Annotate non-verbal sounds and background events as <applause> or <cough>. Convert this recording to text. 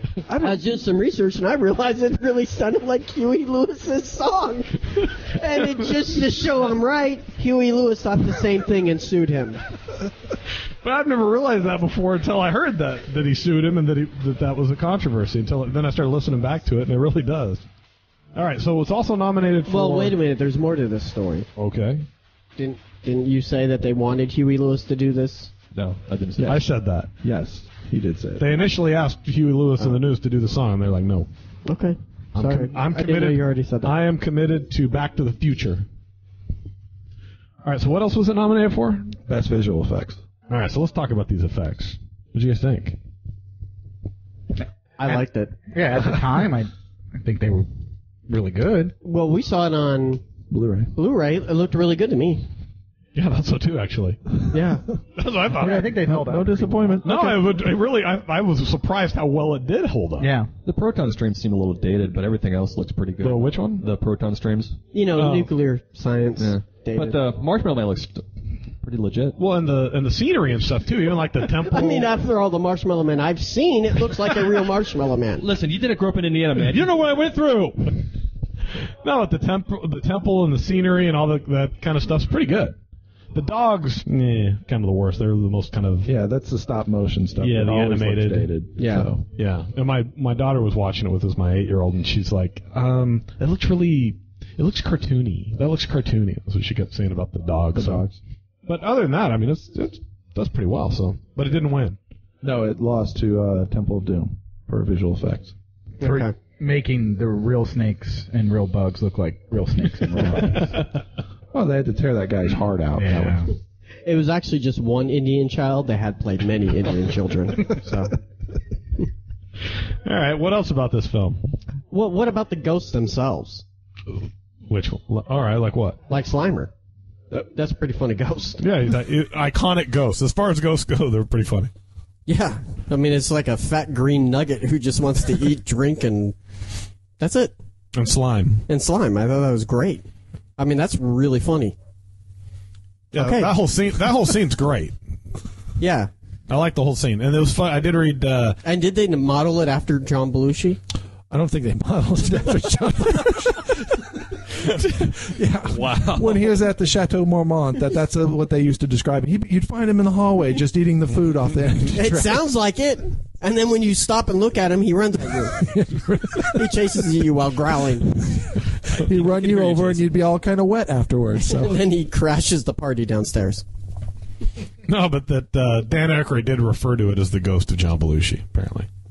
I was doing some research and I realized it really sounded like Huey Lewis's song. and it just to show I'm right, Huey Lewis thought the same thing and sued him. But I've never realized that before until I heard that that he sued him and that he, that that was a controversy. Until then, I started listening back to it, and it really does. All right, so it's also nominated for. Well, wait a minute. There's more to this story. Okay. Didn't didn't you say that they wanted Huey Lewis to do this? No, I didn't say I said that. Yes, he did say it. They initially asked Huey Lewis and the News to do the song, and they're like, "No." Okay. I'm, Sorry. com- I'm I didn't committed. know you already said that. I am committed to Back to the Future. All right, so what else was it nominated for? Best visual effects. All right, so let's talk about these effects. What do you guys think? I liked it. Yeah, at the time, I, I think they were really good. Well, we saw it on Blu-ray. Blu-ray. It looked really good to me. Yeah, that's so too. Actually, Yeah. that's what I <laughs> <laughs> thought. Yeah, I think they held up. No up. disappointment. No, I would, it really. I, I was surprised how well it did hold up. Yeah. The proton streams seem a little dated, but everything else looks pretty good. The which one? The proton streams. You know, Oh. nuclear science. Yeah. David. But the Marshmallow Man looks pretty legit. Well, and the and the scenery and stuff too. Even like the <laughs> temple. I mean, after all the Marshmallow Man I've seen, it looks like a real Marshmallow Man. Listen, you didn't grow up in Indiana, man. you know what I went through. no, the temple, the temple, and the scenery and all the, that kind of stuff's pretty good. The dogs, eh, kind of the worst. They're the most kind of Yeah, that's the stop motion stuff. Yeah, that the always looks animated. dated. Yeah. So, Yeah, and my my daughter was watching it with us, my eight year old, and she's like, um, it looks really, it looks cartoony. That looks cartoony. That's what she kept saying about the dogs. The so- dogs. But other than that, I mean, it's it does pretty well. So, but it didn't win. No, it lost to uh, Temple of Doom for visual effects. For Okay. making the real snakes and real bugs look like real snakes and real bugs. <laughs> Oh, they had to tear that guy's heart out. That yeah. was- It was actually just one Indian child. They had played many Indian children. So, All right, what else about this film? what what about the ghosts themselves? Which? All right, like what? Like Slimer. That, that's a pretty funny ghost. Yeah, that, it, iconic ghosts. As far as ghosts go, they're pretty funny. Yeah. I mean, it's like a fat green nugget who just wants to eat, drink, and that's it. And slime. And slime. I thought that was great. I mean, that's really funny. Yeah, Okay. that whole scene. That whole scene's great. Yeah. I like the whole scene, and it was fun. I did read. Uh, And did they model it after John Belushi? I don't think they <laughs> modeled it after John. <laughs> yeah. Wow. When he was at the Chateau Marmont, that that's uh what they used to describe. He, you'd find him in the hallway just eating the food off the empty <laughs> It sounds like it. And then when you stop and look at him, he runs at you. he chases you while growling. He'd run you over, and you'd be all kind of wet afterwards. <laughs> And then he crashes the party downstairs. No, but that uh, Dan Aykroyd did refer to it as the ghost of John Belushi. Apparently.